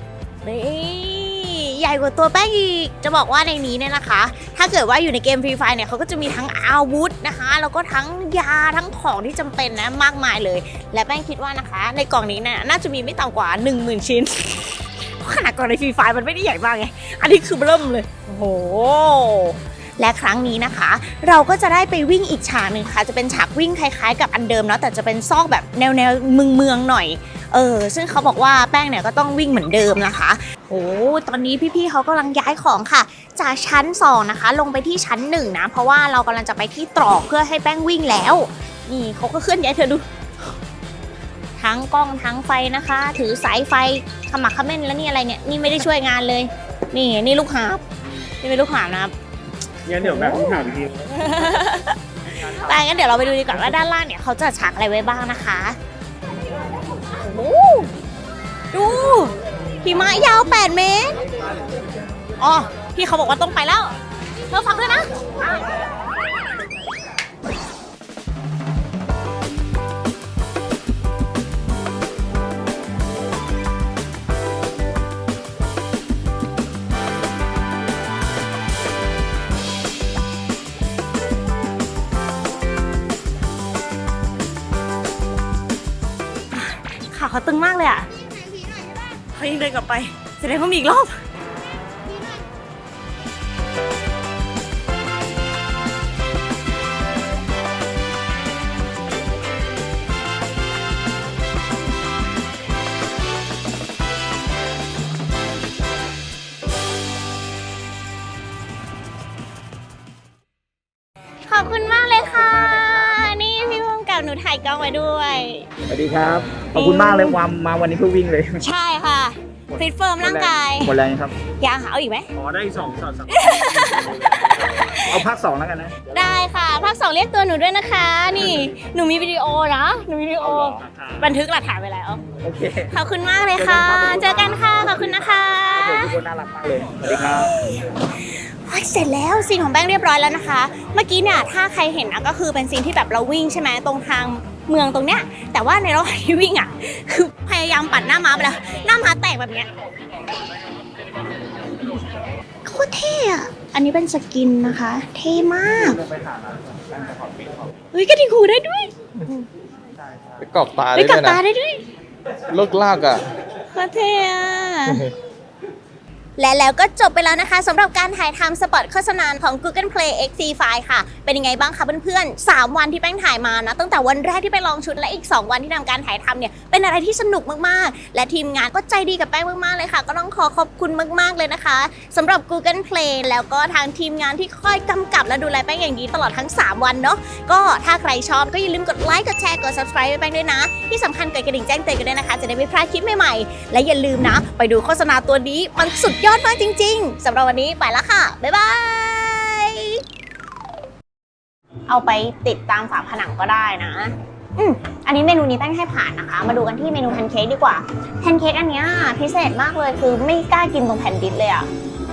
นี่ใหญ่กว่าตัวแป้งอีก จะบอกว่าในนี้เนี่ยนะคะ ถ้าเกิดว่าอยู่ในเกมฟรีไฟเนี่ยเขาก็จะมีทั้งอาวุธนะคะ แล้วก็ทั้งยาทั้งของที่จำเป็นนะมากมายเลย และแป้งคิดว่านะคะ ในกล่องนี้เนี่ยน่าจะมีไม่ต่ำกว่า 1 0,000 ชิ้น ขนาดกล่องในฟรีไฟมันไม่ได้ใหญ่มากไง อันนี้คือเริ่มเลย โอ้โห และครั้งนี้นะคะ เราก็จะได้ไปวิ่งอีกฉากหนึ่งค่ะ จะเป็นฉากวิ่งคล้ายๆ กับอันเดิมเนาะแต่จะเป็นซอกแบบแนวแนวเมืองเมืองๆหน่อยเออซึ่งเขาบอกว่าแป้งเนี่ยก็ต้องวิ่งเหมือนเดิมนะคะโอ้ตอนนี้พี่ๆเขากำลังย้ายของค่ะ จากชั้น 2 นะคะ ลงไปที่ชั้น 1 นะ เพราะว่าเรากำลังจะไปที่ตรอกเพื่อให้แป้งวิ่งแล้ว นี่เขาก็เคลื่อนย้ายเธอดู ทั้งกล้องทั้งไฟนะคะ ถือสายไฟขมักเขม้นแล้วนี่อะไรเนี่ย นี่ไม่ได้ช่วยงานเลย นี่นี่ลูกหาบนี่เป็นลูกหาบนะครับ งั้นเดี๋ยวแบบถามอีกทีไปงั้นเดี๋ยวเราไปดูดีกว่าว่าด้านล่างเนี่ยเขาจะฉากอะไรไว้บ้างนะคะโอ้โหดูหิมะยาว 8 เมตร อ๋อ พี่เขาบอกว่าต้องไปแล้วเธอฟังด้วยนะ ตึงมากเลยอะเขายังเดินกลับไปแสดงว่ามีอีกรอบ นูถ่ายกล้องไว้ด้วย สวัสดีครับ ขอบคุณมากเลยความมาวันนี้เพื่อวิ่งเลยใช่ค่ะฟิตเฟิร์มร่างกายหมดแรงครับยังหาเอาอีกไหม อ๋อได้อีกสองสองสามเอาภาคสองแล้วกันนะได้ค่ะ ภาคสองเรียกตัวหนูด้วยนะคะ นี่หนูมีวิดีโอนะหนูมีวิดีโอ บันทึกหลักฐานไว้แล้ว โอเคขอบคุณมากเลยค่ะ เจอกันค่ะ ขอบคุณนะคะทุกคนน่ารักมากเลย สวัสดีครับเฮ้ยเสร็จแล้วซีนของแป้งเรียบร้อยแล้วนะคะ เมื่อกี้เนี่ยถ้าใครเห็นนะก็คือเป็นซีนที่แบบเราวิ่งใช่ไหมตรงทาง เมืองตรงเนี้ย แต่ว่าในระหว่างที่วิ่งอะ คือพยายามปัดหน้าม้าไปแล้ว หน้าม้าแตกแบบเนี้ยโคตรเท่อะอันนี้เป็นสกินนะคะ เท่มากเฮ้ยกระดิ่งหูได้ด้วยไปกรอกตาไปได้กัด้บวยตานะได้ด้วย เลิกลากอะ โคตรเท่อะ และแล้วก็จบไปแล้วนะคะสำหรับการถ่ายทำสปอตโฆษณาของ Google Play X C5 ค่ะ เป็นยังไงบ้างคะเพื่อนๆ 3 วันที่แป้งถ่ายมานะ ตั้งแต่วันแรกที่ไปลองชุดและอีก 2 วันที่ทำการถ่ายทำเนี่ย เป็นอะไรที่สนุกมากๆ และทีมงานก็ใจดีกับแป้งมากๆเลยค่ะ ก็ต้องขอขอบคุณมากๆเลยนะคะสำหรับ Google Play แล้วก็ทางทีมงานที่คอยกำกับและดูแลแป้งอย่างดีตลอดทั้ง 3 วันเนาะก็ถ้าใครชอบก็อย่าลืมกดไลค์กดแชร์กด subscribe ให้แป้งด้วยนะ ที่สำคัญกดกระดิ่งแจ้งเตือนกันด้วยนะคะ จะได้ไม่พลาดคลิปใหม่ๆและอย่าลืมนะ ไปดูโฆษณาตัวนี้มันสุดยอดมากจริง ๆสำหรับวันนี้ไปแล้วค่ะ บ๊ายบาย เอาไปติดตามฝาผนังก็ได้นะ อืมอันนี้เมนูนี้แป้งให้ผ่านนะคะ มาดูกันที่เมนูแพนเค้กดีกว่า แพนเค้กอันเนี้ยพิเศษมากเลยคือไม่กล้ากินตรงแผ่นดินเลยอะ